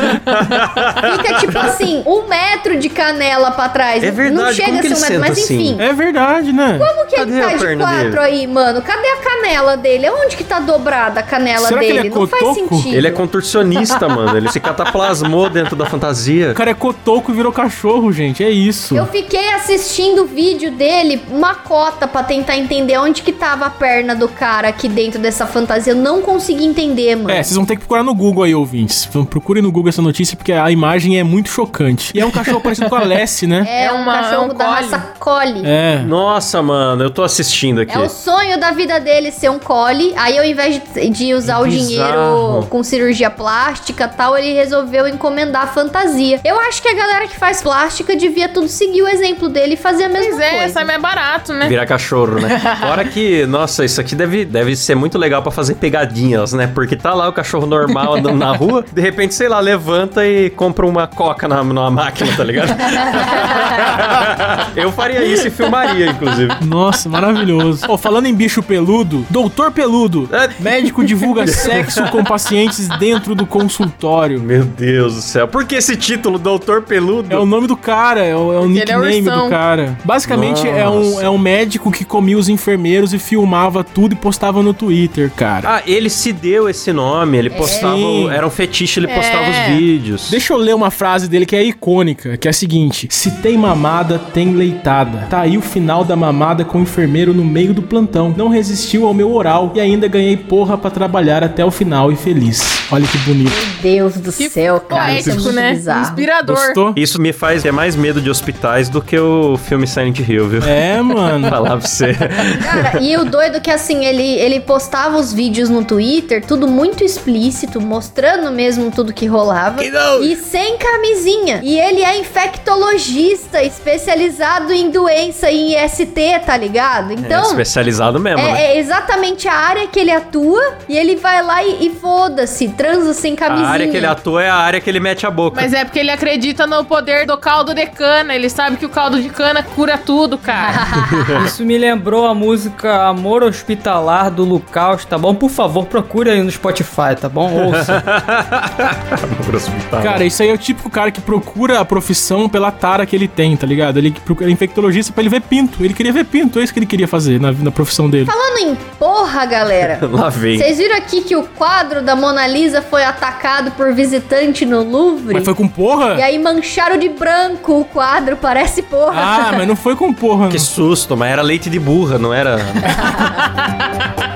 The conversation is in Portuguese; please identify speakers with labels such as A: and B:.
A: Fica, tipo assim, um metro de canela pra trás.
B: É
A: Não
B: verdade,
A: chega
B: como
A: a
B: que
A: ser um
B: ele
A: metro, mas
B: senta assim?
A: enfim.
C: É verdade, né?
A: Como que
B: Cadê
A: ele
B: a
A: tá de
B: perna
A: quatro
B: dele?
A: aí, mano? Cadê a canela dele? Onde que tá dobrada a canela
C: Será que
A: dele?
C: ele é
A: Não faz
C: cotoco?
A: sentido.
B: Ele é contorcionista, mano. Ele se cataplasmou dentro da fantasia.
C: O cara é cotoco e virou cachorro, gente. É isso.
A: Eu fiquei assistindo o vídeo dele, uma cota, pra tentar entender onde que tava a perna do cara aqui dentro dessa fantasia. Eu não consegui entender, mano.
C: É, vocês vão ter que procurar no Google aí, ouvintes. Então, Procurem no Google essa notícia, porque a imagem é muito chocante. E é um cachorro parecido com a Lessie, né?
A: É,
D: É
A: um
D: uma- é
A: cachorro
D: um
A: da
D: collie.
A: raça collie.
C: É.
B: Nossa, mano, eu tô assistindo aqui.
A: É o sonho da vida dele ser um collie. Aí, ao invés de, de usar o dinheiro
B: bizarro.
A: com cirurgia plástica tal, ele resolveu encomendar a fantasia. Eu acho que a galera que faz plástica devia tudo seguir o exemplo dele e fazer a mesma
D: Pois é,
A: coisa.
D: essa é mais barato, né?
B: Virar cachorro, né? Fora que, nossa, isso aqui deve, deve ser muito legal pra fazer pegadinhas, né? Porque tá lá o cachorro normal andando na rua, de repente, sei lá, levanta e compra uma coca na, numa máquina, tá ligado? eu faria isso e filmaria, inclusive.
C: Nossa, maravilhoso. Ó, falando em bicho peludo, doutor peludo.
B: É.
C: Médico divulga sexo com pacientes dentro do consultório.
B: Meu Deus do céu. Por que esse título, Doutor Peludo?
C: É o nome do cara, é o, é o
D: Ele é
C: nickname do
D: ursão.
C: cara. Basicamente, é um,
B: Nossa.
C: é um médico que comia os enfermeiros e filmava tudo e postava no Twitter, cara.
B: Ah, ele se deu esse nome,
A: É.
B: ele postava.
C: Sim.
B: o- Era um fetiche, ele postava
D: É.
B: os vídeos.
C: Deixa eu ler uma frase dele que é icônica, que é a seguinte: Se tem mamada, tem leitada. Tá aí o final da mamada com o enfermeiro no meio do plantão. Não resistiu ao meu oral e ainda ganhei porra pra trabalhar até o final e feliz. Olha que bonito.
A: Meu Deus do céu, cara. isso é
D: Poético,
A: muito
D: né?
A: bizarro.
D: Inspirador.
C: Gostou?
B: Isso me faz ter mais medo de hospitais do que o filme Silent Hill, viu?
C: É, mano.
B: Falar pra você. É
A: Cara, e o doido que assim, ele, ele postava os vídeos no Twitter, tudo muito explícito, mostrando mesmo tudo que rolava. E sem camisinha. E ele é infectologista, especializado em doença e em IST, tá ligado?
B: É
A: Então.
B: especializado mesmo, né?
A: É, é exatamente a área que ele atua e ele vai lá e, e foda-se, transa sem camisinha.
B: A área que ele atua é a área que ele mete a boca.
D: Mas é porque ele acredita no poder do caldo de cana. Ele sabe que o caldo de cana cura tudo, cara.
E: Isso me lembrou a música Amor Hospitalar do Lucaus, tá bom? Por favor, procure aí no Spotify, tá bom? Ouça.
B: Pro hospital.
C: Cara, isso aí é o típico cara que procura a profissão pela tara que ele tem, tá ligado? Ele que procura ele é infectologista pra ele ver pinto. Ele queria ver pinto, é isso que ele queria fazer na, na profissão dele.
A: Falando em porra, galera.
B: Lá vem.
A: Vocês viram aqui que o quadro da Mona Lisa foi atacado por visitante no Louvre?
C: Mas foi com porra?
A: E aí mancharam de branco o quadro, parece porra.
C: Ah, mas não foi com porra,
B: Que
C: não.
B: susto, mas era leite de burra, não era?